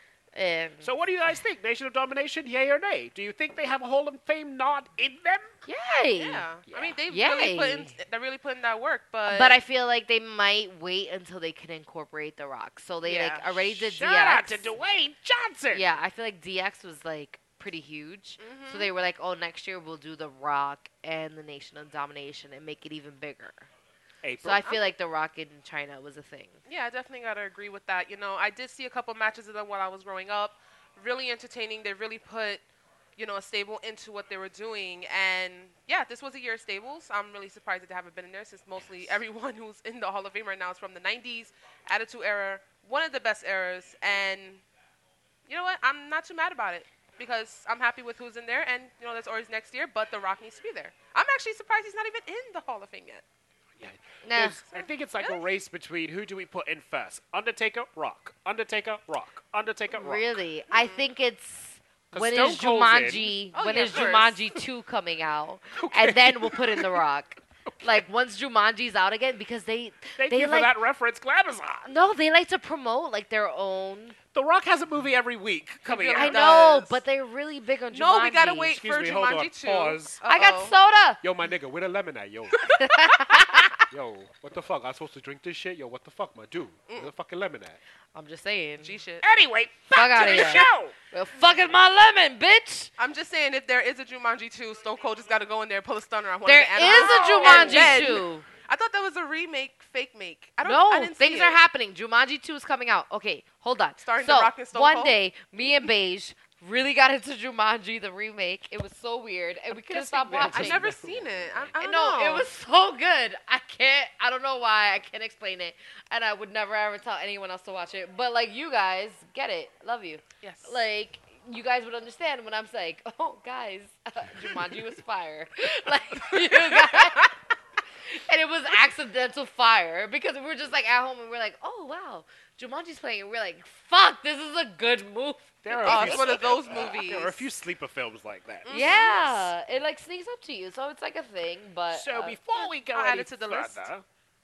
And so what do you guys think? Nation of Domination, yay or nay? Do you think they have a Hall of Fame nod in them? yay. Yeah. I mean, they Yeah. really put in, Yay. they're really putting that work, but But I feel like they might wait until they could incorporate the rock. So they like Yeah. already did Shout DX. out to Dwayne Johnson. yeah, I feel like DX was like pretty huge. Mm-hmm. So they were like, "Oh, next year we'll do the rock and the Nation of Domination and make it even bigger." So April. I feel like the rock in China was a thing. yeah, I definitely gotta agree with that. You know, I did see a couple matches of them while I was growing up. Really entertaining. They really put, you know, a stable into what they were doing. And yeah, this was a year of stables. I'm really surprised that they haven't been in there since mostly everyone who's in the Hall of Fame right now is from the 90s, Attitude Era, one of the best eras. And you know what? I'm not too mad about it because I'm happy with who's in there. And you know, that's always next year. But The Rock needs to be there. I'm actually surprised he's not even in the Hall of Fame yet. Yeah. Nah. It's- I think it's like a race between who do we put in first? Undertaker, Rock. Undertaker, Rock. Undertaker, Rock. Really, I think it's 'Cause when Stone is Cold's Jumanji? in. Mm-hmm. Oh, when yeah, is of course. Jumanji two coming out? And then we'll put in The Rock. Like once Jumanji's out again, because they Thank they you for like that reference, Glamazon. no, they like to promote like their own. The Rock has a movie every week coming really out. I does. know, but they're really big on Jumanji. No, we gotta wait Excuse for me, hold on. Jumanji 2. Pause. I got Uh-oh. soda. Yo, my nigga, with a lemon at, yo. yo, what the fuck? I supposed to drink this shit? Yo, what the fuck, my dude? With a fucking lemon at. I'm just saying. G shit. Anyway, Fuck back outta to the here. show. Well, fuck is my lemon, bitch. I'm just saying, if there is a Jumanji 2, Stone Cold just got to go in there and pull a stunner on one There of the is a animals. And Jumanji then- two. I thought that was a remake, fake make. I don't, No, I didn't see things it. are happening. Jumanji 2 is coming out. Okay, hold on. Starring so, The Rock and Stone one Cold? day, me and Beige really got into Jumanji, the remake. It was so weird, and we couldn't stop guessing that- I've watching. never seen it. I, I no, don't know. it was so good. I can't. I don't know why. I can't explain it, and I would never ever tell anyone else to watch it. But like you guys, get it. Love you. Yes. Like you guys would understand when I'm like, oh guys, Jumanji was fire. like you guys. And it was accidental fire because we were just like at home and we are like, oh wow, Jumanji's playing, and we are like, fuck, this is a good move. There are, Oh, a it's few, one of those there are a movies. few sleeper films like that. Yeah, it like sneaks up to you, so it's like a thing. But So uh, before we go I'll add any it to the further, list.